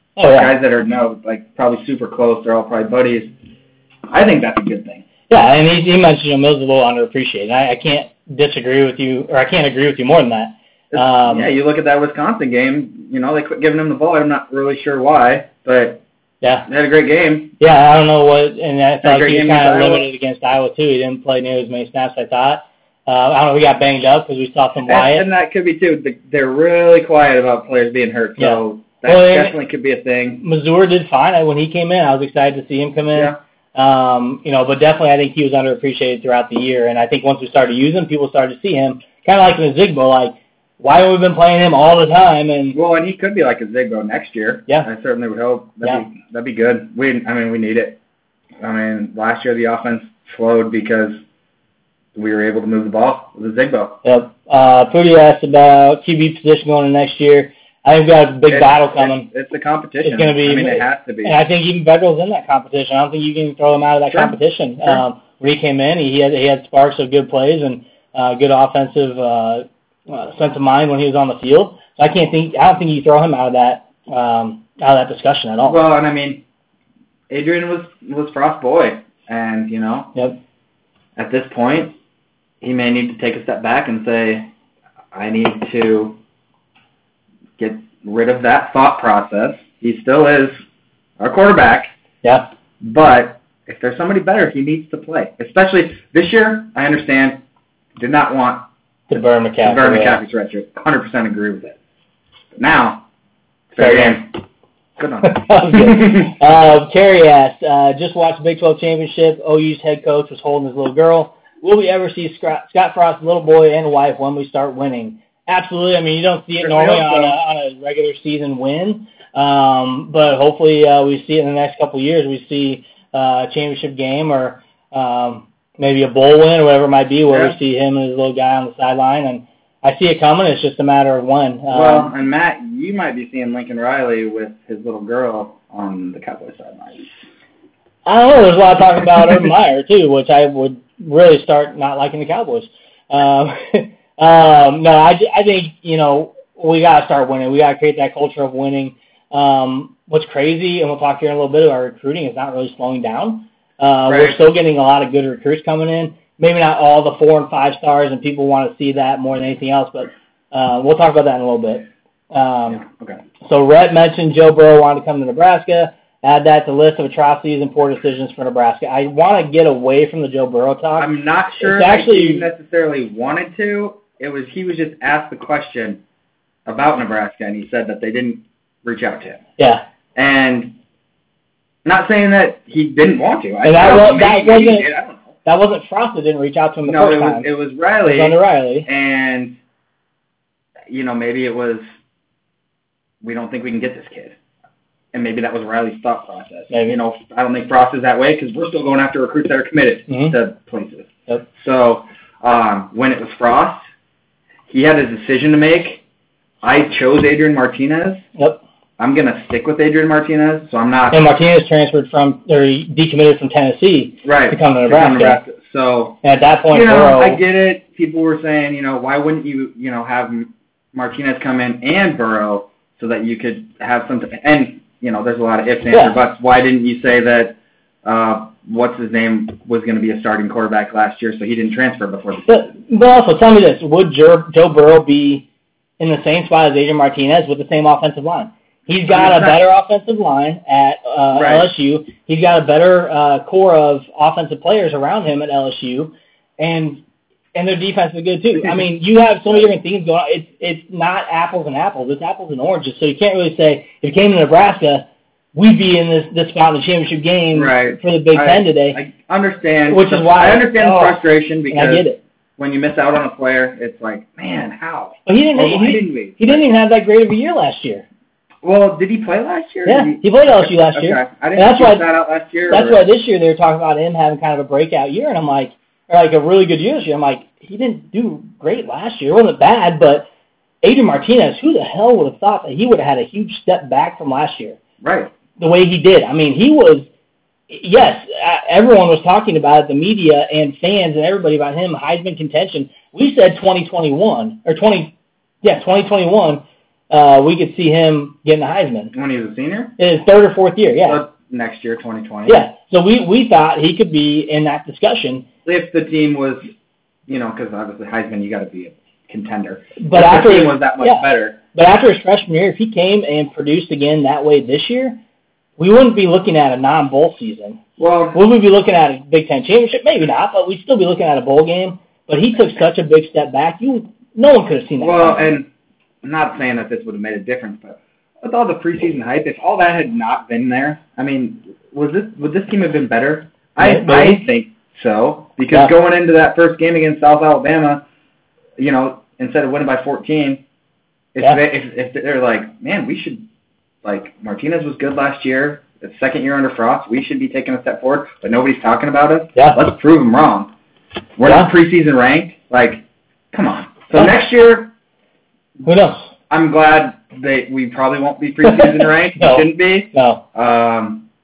Oh yeah, guys that are no like probably super close. They're all probably buddies. I think that's a good thing. Yeah. And he, he mentioned you know, Mills is a little underappreciated. I, I can't disagree with you, or I can't agree with you more than that. Um, yeah, you look at that Wisconsin game. You know they quit giving him the ball. I'm not really sure why, but Yeah, they had a great game. yeah. I don't know what, and I great he was kind of limited against Iowa too. He didn't play near as many snaps as I thought. Uh, I don't know. We got banged up because we saw some And, Wyatt. and that could be too. They- They're really quiet about players being hurt, so that Well, definitely could be a thing. Mazour did fine when he came in. I was excited to see him come in. Yeah. Um, you know, but definitely I think he was underappreciated throughout the year. And I think once we started using him, people started to see him kind of like in Zigbo, like why have we been playing him all the time? And Well, and he could be like a Zigbo next year. Yeah. I certainly would hope. That'd be that'd be good. We, I mean, we need it. I mean, last year the offense flowed because we were able to move the ball with a Zigbo. Yep. Uh, Prudy asked about QB position going into next year. I think we got a big It's- battle coming. It's, it's a competition. It's gonna be- I mean, it has to be. And I think even Vedral's in that competition. I don't think you can throw him out of that Sure. competition. Sure. Um, when he came in, he had he had sparks of good plays and uh, good offensive uh, uh, sense of mind when he was on the field. So I can't think. I don't think you throw him out of that um, out of that discussion at all. Well, and I mean, Adrian was was Frost boy, and you know, Yep. at this point, he may need to take a step back and say, I need to get rid of that thought process. He still is our quarterback, Yeah. but if there's somebody better, he needs to play. Especially this year, I understand. Did not want To burn McCaffrey. to burn. McCaffrey's retro. 100% agree with it. But now, Fair fair game. Good one. That. Uh, asked, uh, just watched Big 12 championship. OU's head coach was holding his little girl. Will we ever see Scott, Scott Frost's little boy and wife when we start winning? Absolutely. I mean, you don't see it normally on a, on a regular season win, um, but hopefully uh, we see it in the next couple of years. We see uh, a championship game or um, maybe a bowl win or whatever it might be, where Yeah. we see him and his little guy on the sideline. And I see it coming. It's just a matter of when. Um, Well, and Matt, you might be seeing Lincoln Riley with his little girl on the Cowboys sideline. I don't know. There's a lot of talk about Urban Meyer too, which I would really start not liking the Cowboys. Um, um, no, I, I think you know we got to start winning. We got to create that culture of winning. Um, what's crazy, and we'll talk here in a little bit. Our recruiting is not really slowing down. Uh, We're still getting a lot of good recruits coming in. Maybe not all the four and five stars, and people want to see that more than anything else. But uh, we'll talk about that in a little bit. Um, Yeah, okay. So Rhett mentioned Joe Burrow wanted to come to Nebraska. Add that to the list of atrocities and poor decisions for Nebraska. I want to get away from the Joe Burrow talk. I'm not sure It's that actually- he necessarily wanted to. It was he was just asked the question about Nebraska, and he said that they didn't reach out to him. yeah, And not saying that he didn't want to. I And that was, that wasn't. did, I don't know. that wasn't Frost that didn't reach out to him the No, first it was time. it was Riley. It was under Riley. and you know maybe it was we don't think we can get this kid, and maybe that was Riley's thought process. Maybe. You know, I don't think Frost is that way because we're still going after recruits that are committed Mhm. to places. Yep. So um, when it was Frost, he had a decision to make. I chose Adrian Martinez. Yep. I'm gonna stick with Adrian Martinez, so I'm not And Martinez transferred from or he decommitted from Tennessee right to come to Nebraska. So And at that point, you know, Burrow. I get it. People were saying, you know, why wouldn't you, you know, have Martinez come in and Burrow so that you could have something? And you know, there's a lot of ifs, ands, Yeah. or buts. Why didn't you say that? Uh, what's his name was going to be a starting quarterback last year, so he didn't transfer before the But, but also, tell me this: Would Joe, Joe Burrow be in the same spot as Adrian Martinez with the same offensive line? He's got a better offensive line at uh, Right. LSU. He's got a better uh, core of offensive players around him at LSU, and and their defense is good too. I mean, you have so many different things going on. It's it's not apples and apples. It's apples and oranges. So you can't really say if you came to Nebraska, we'd be in this this spot in the championship game Right. for the Big I- Ten today. I understand, Which is why- I understand oh, the frustration because I get it. when you miss out on a player, it's like, man, how? But he didn't. Well, he, didn't we? he didn't even have that great of a year last year. Well, did he play last year? Yeah, Did he played LSU last okay. year. I didn't that's why- that out last year. That's or- why this year they were talking about him having kind of a breakout year, and I'm like, or like a really good year this year. I'm like, he didn't do great last year. It wasn't bad, but Adrian Martinez, who the hell would have thought that he would have had a huge step back from last year? Right. The way he did. I mean, he was. Yes, uh, everyone was talking about it, the media and fans and everybody about him Heisman contention. We said 2021 or 20, yeah, 2021. Uh, we could see him getting the Heisman When he was a senior? in his third or fourth year. Yeah, next year, 2020. yeah. So we we thought he could be in that discussion, If the team was, you know, because obviously Heisman, you got to be a contender. but if after the team was that much yeah, better, but after his freshman year, if he came and produced again that way this year, we wouldn't be looking at a non-bowl season. well, Would we be looking at a Big Ten championship? Maybe not, but we'd still be looking at a bowl game. But he took such a big step back. You, no one could have seen that. well, coming. and I'm not saying that this would have made a difference, but with all the preseason hype, if all that had not been there, I mean, was this would this team have been better? I I think so because Yeah. going into that first game against South Alabama, you know, instead of winning by 14, if Yeah. they if, if they're like, man, we should like Martinez was good last year. It's second year under Frost. We should be taking a step forward, but nobody's talking about us. Yeah. Let's prove them wrong. We're Yeah. not preseason ranked. Like, come on. So Yeah. next year, who knows? I'm glad that we probably won't be preseason ranked. No. We shouldn't be. No. Um,